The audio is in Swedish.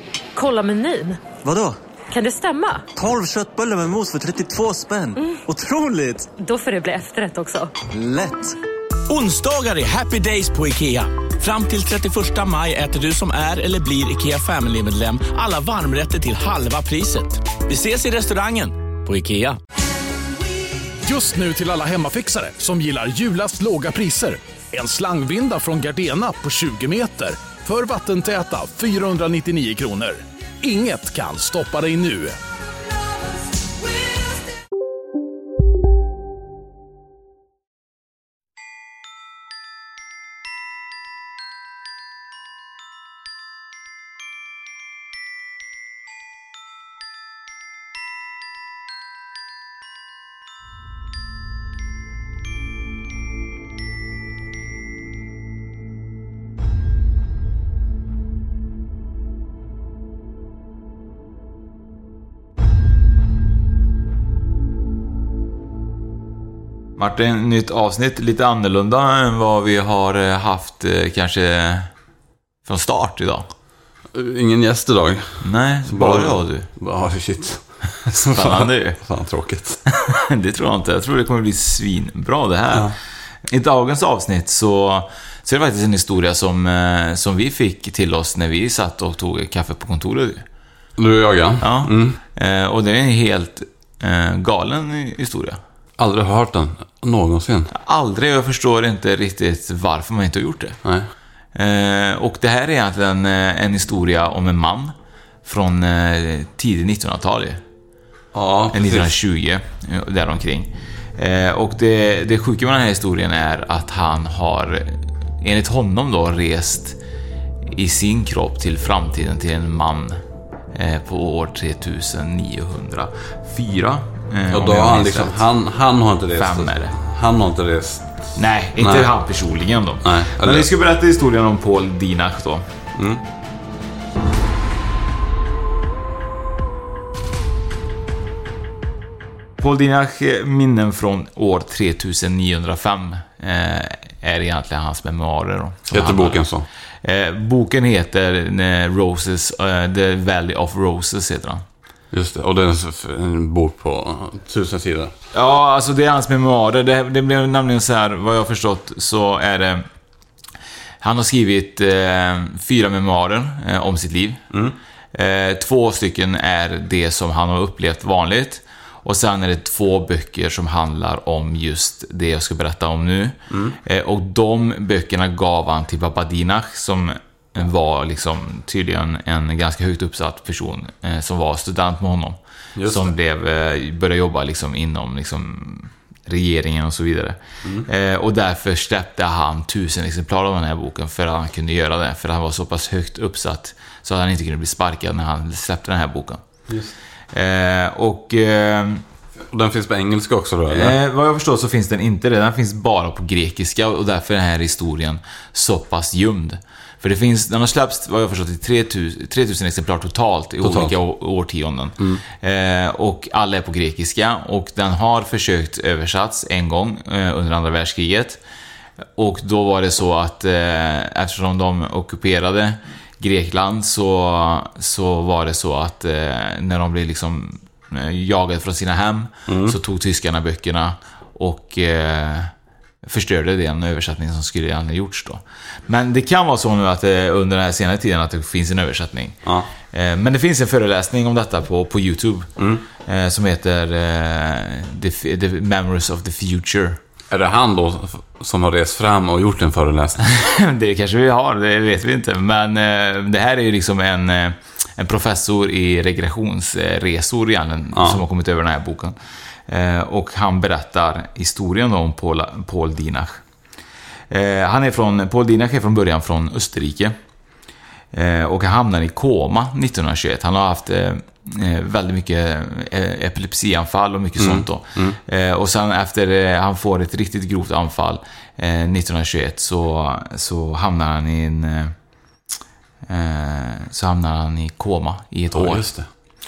Kolla menyn. Vadå? Kan det stämma? 12 köttbullar med mos för 32 spänn. Otroligt! Då får det bli efterrätt också. Lätt! Onsdagar är happy days på IKEA. Fram till 31 maj äter du som är eller blir IKEA Family-medlem alla varmrätter till halva priset. Vi ses i restaurangen på IKEA. Just nu till alla hemmafixare som gillar julast låga priser. En slangvinda från Gardena på 20 meter för vattentäta 499 kronor. Inget kan stoppa dig nu. Martin, nytt avsnitt. Lite annorlunda än vad vi har eh, haft eh, kanske från start idag. Ingen gäst idag. Nej, bara jag och du. Ja, shit. Spännande ju. Fan tråkigt. Det tror jag inte. Jag tror det kommer bli svinbra det här. I dagens avsnitt så, så är det faktiskt en historia som, eh, som vi fick till oss när vi satt och tog kaffe på kontoret. ju. Du och jag ja. Ja. Eh, Och det är en helt eh, galen historia. Aldrig hört den. Någonsin. Aldrig, jag förstår inte riktigt varför man inte har gjort det. Nej. Eh, och det här är egentligen eh, en historia om en man från eh, tidigt 1900-tal. ju. Ja, En 1920, eh, däromkring. Eh, och det, det sjuka med den här historien är att han har, enligt honom då, rest i sin kropp till framtiden till en man eh, på år 3904. eh, Och om då jag har han minns liksom, rätt. han, han har inte rest. Fem är det. Han har inte rest. Nej, inte Nej. han personligen då. Nej, Men eller- Mm. vi ska berätta historien om Paul Dinach då. Paul Dinach eh, minnen från år 3905 eh, är egentligen hans memoarer. Då, som Heter handlar- boken så? Eh, boken heter eh, Roses, eh, The Valley of Roses heter den. Just det. Och den är en bok på tusen sidor. Ja, alltså det är hans memoarer. Det, det blev nämligen så här, vad jag har förstått, så är det... Han har skrivit eh, fyra memoarer eh, om sitt liv. Eh, två stycken är det som han har upplevt vanligt. Och sen är det två böcker som handlar om just det jag ska berätta om nu. Eh, och de böckerna gav han till Babadinach som var liksom tydligen en ganska högt uppsatt person eh, som var student med honom. som blev, eh, började jobba liksom inom liksom, regeringen och så vidare. Eh, och därför släppte han tusen exemplar av den här boken för att han kunde göra det. För han var så pass högt uppsatt så att han inte kunde bli sparkad när han släppte den här boken. Eh, och eh, Och den finns på engelska också då, eller? eh, vad jag förstår så finns den inte det. Den finns bara på grekiska och därför är den här historien så pass gömd. För det finns, den har släppts, vad jag har förstått, i 3000, 3000 exemplar totalt i Totalt. olika å- årtionden. Eh, och alla är på grekiska och den har försökt översatts en gång eh, under andra världskriget. Och då var det så att eh, eftersom de ockuperade Grekland så, så var det så att eh, när de blev liksom eh, jagade från sina hem så tog tyskarna böckerna och eh, förstörde den översättning som skulle ha gjorts då. Men det kan vara så nu att eh, under den här senare tiden att det finns en översättning. Ja. Eh, Men det finns en föreläsning om detta på, på YouTube. eh, Som heter eh, the, F- the Memories of the Future. Är det han då som har rest fram och gjort en föreläsning? Det kanske vi har, det vet vi inte. Men eh, det här är ju liksom en, eh, en professor i regressionsresor egentligen, som har kommit över den här boken. Eh, och han berättar historien om Paul, Paul Dinach. Eh, han är från, Paul Dinach är från början från Österrike. Eh, och han hamnade i koma 1921. Han har haft eh, eh, väldigt mycket eh, epilepsianfall och Mm. mycket sånt då. Eh, och sen efter eh, han får ett riktigt grovt anfall eh, 1921 så, så hamnar han i en... Eh, eh, så hamnar han i koma i ett Ja, år. just det.